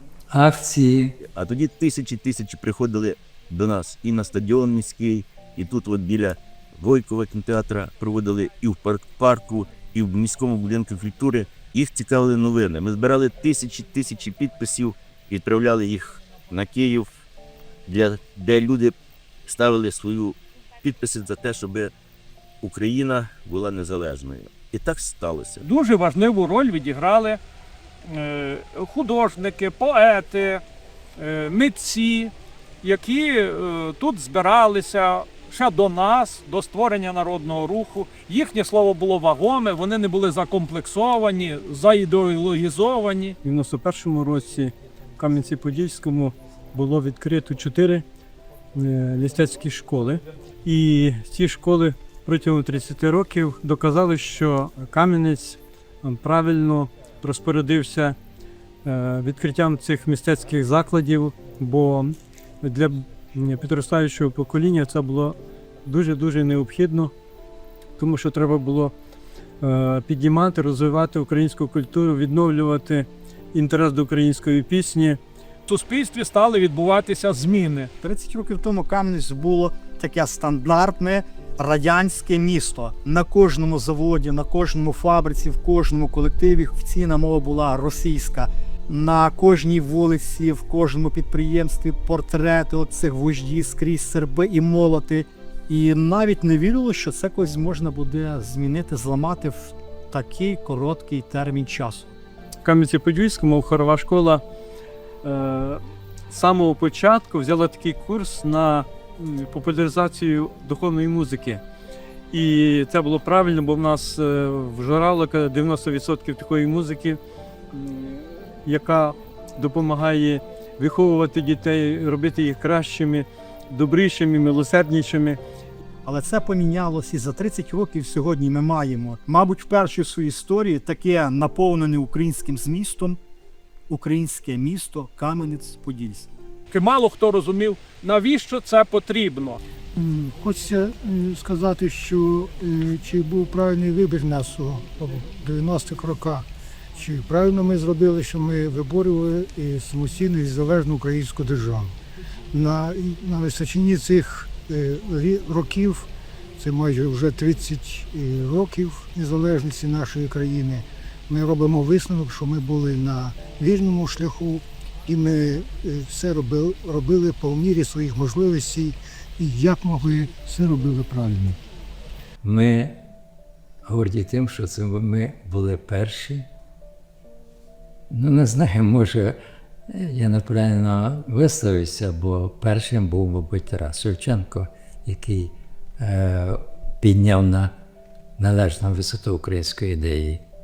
акції. А тоді тисячі тисячі приходили до нас і на стадіон міський, і тут, от біля Войкова кінотеатра, проводили і в парк парку, і в міському будинку культури. Їх цікавили новини. Ми збирали тисячі тисячі підписів, відправляли їх на Київ, для, де люди ставили свою підписи за те, щоб Україна була незалежною. І так сталося. Дуже важливу роль відіграли е, художники, поети, е, митці, які е, тут збиралися ще до нас, до створення народного руху. Їхнє слово було вагоме, вони не були закомплексовані, заідеологізовані. В 91-му році в Кам'янці-Подільському було відкрито чотири е, мистецькі школи. І ці школи протягом 30 років доказали, що Кам'янець правильно розпорядився е, відкриттям цих мистецьких закладів, бо для підростаючого покоління це було дуже-дуже необхідно, тому що треба було е, підіймати, розвивати українську культуру, відновлювати інтерес до української пісні. В суспільстві стали відбуватися зміни. 30 років тому Кам'янець було таке стандартне радянське місто. На кожному заводі, на кожному фабриці, в кожному колективі офіційна мова була російська. На кожній вулиці, в кожному підприємстві портрети оцих вождів скрізь серби і молоти. І навіть не вірило, що це колись можна буде змінити, зламати в такий короткий термін часу. В Кам'янці-Подільському хорова школа з самого початку взяла такий курс на популяризацію духовної музики. І це було правильно, бо в нас е, в Журалика 90% такої музики, яка допомагає виховувати дітей, робити їх кращими, добрішими, милосерднішими. Але це помінялося і за 30 років сьогодні ми маємо, мабуть, вперше в своїй історії таке наповнене українським змістом українське місто Кам'янець-Подільський. Мало хто розумів, навіщо це потрібно. Хочеться е, сказати, що е, чи був правильний вибір нас у у 90-х роках, чи правильно ми зробили, що ми виборювали самостійну і залежну українську державу. На, на височині цих е, років, це майже вже 30 е, років незалежності нашої країни, ми робимо висновок, що ми були на вільному шляху, і ми е, все робили, робили по мірі своїх можливостей і як могли все робили правильно. Ми горді тим, що це ми були перші. Ну, не знаю, може, я неправильно висловився, бо першим був, мабуть, Тарас Шевченко, який е, підняв на належну висоту української ідеї.